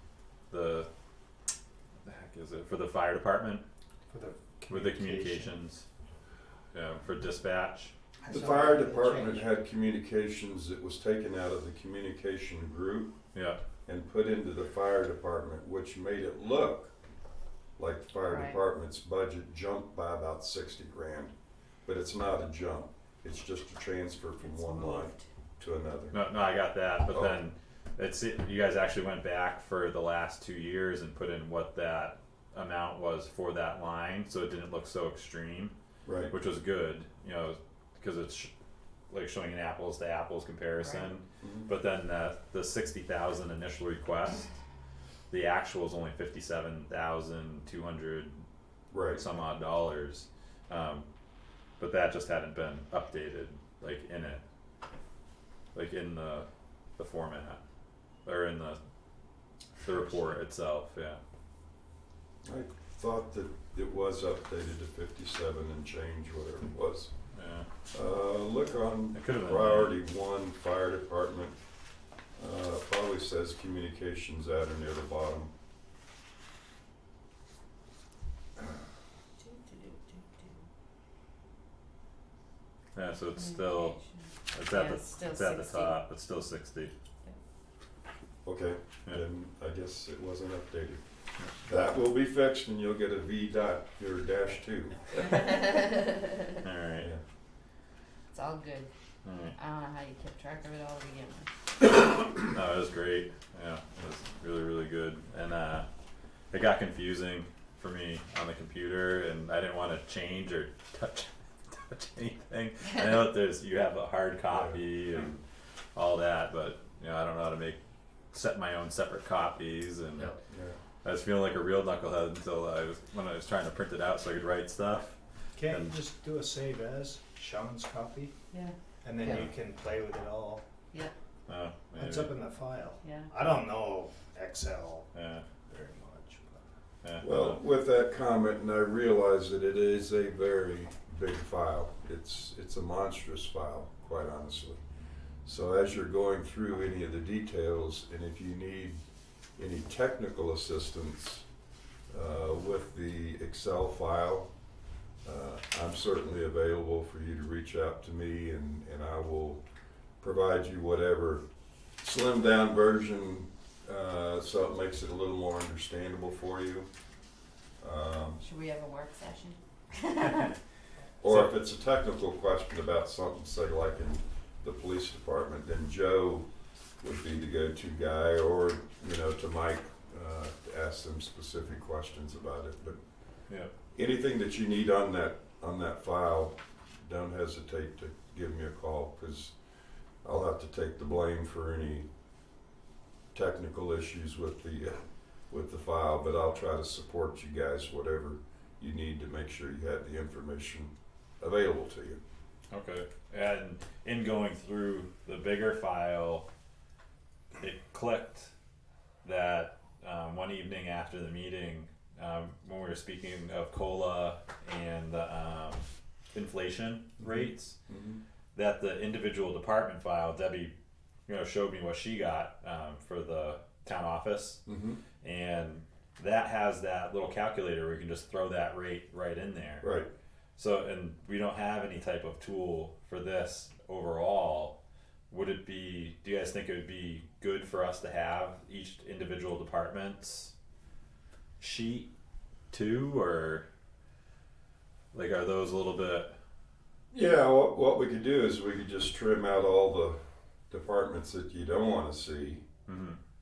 the the heck is it for the fire department for the with the communications, yeah, for dispatch. I the saw fire that department change. had communications that was taken out of the communication group Yeah, and put into the fire department, which made it look like the fire Right. department's budget jumped by about sixty grand. But it's not a jump, it's just a transfer from It's one line moved. to another. no, no, I got that. But Oh. then it's it, you guys actually went back for the last two years and put in what that amount was for that line, so it didn't look so extreme. Right, which was good, you know, because it's sh- like showing an apples to apples comparison. Mhm. But then the the sixty thousand initial request, the actual is only fifty seven thousand two hundred right, some odd dollars, um, but that just hadn't been updated like in it, like in the the format or in the the report itself. Yeah, I thought that it was updated to fifty-seven and change, whatever it was. yeah, Uh, look on it could have been priority one, fire department, uh, probably says communications out or near the bottom. Do, do, do, do, Yeah, so it's do. still it's at Yeah, the it's still it's at the 60. top. It's still sixty. Okay, Yeah. then I guess it wasn't updated. That will be fixed and you'll get a V dot, or dash two. it's All right. all good. Alright, I don't know how you kept track of it all to begin with. no, it was great, yeah, it was really, really good, and uh, it got confusing for me on the computer, and I didn't wanna change or touch, touch anything. I know that there's, you have a hard copy and all that, but, you know, I don't know how to make, set my own separate copies, and Yeah. Yeah. I was feeling like a real knucklehead until I was, when I was trying to print it out so I could write stuff. Can't you And- just do a save as Sean's copy, Yeah, and then Yeah. you can play with it all. yeah, Oh, It's maybe. up in the file. yeah. I don't know Excel Yeah, very much, but yeah, I Well, don't- with that comment, and I realize that it is a very big file. It's, it's a monstrous file, quite honestly. So as you're going through any of the details, and if you need any technical assistance uh, with the Excel file, uh, I'm certainly available for you to reach out to me, and, and I will provide you whatever slimmed down version uh, so it makes it a little more understandable for you. Um, Should we have a work session? or if it's a technical question about something, say like in the police department, then Joe would be the go-to guy, or, you know, to Mike, uh, to ask them specific questions about it, but yeah, anything that you need on that, on that file, don't hesitate to give me a call, cause I'll have to take the blame for any technical issues with the, uh, with the file, but I'll try to support you guys, whatever you need to make sure you have the information available to you. Okay, and in going through the bigger file, it clicked that um, one evening after the meeting, um, when we were speaking of cola and the um, inflation rates, that the individual department file, Debbie, you know, showed me what she got um, for the town office, Mm-hmm. and that has that little calculator where you can just throw that rate right in there. Right, So, and we don't have any type of tool for this overall. Would it be, do you guys think it would be good for us to have each individual department's sheet too, or like are those a little bit, yeah, what, what we could do is we could just trim out all the departments that you don't wanna see, mhm,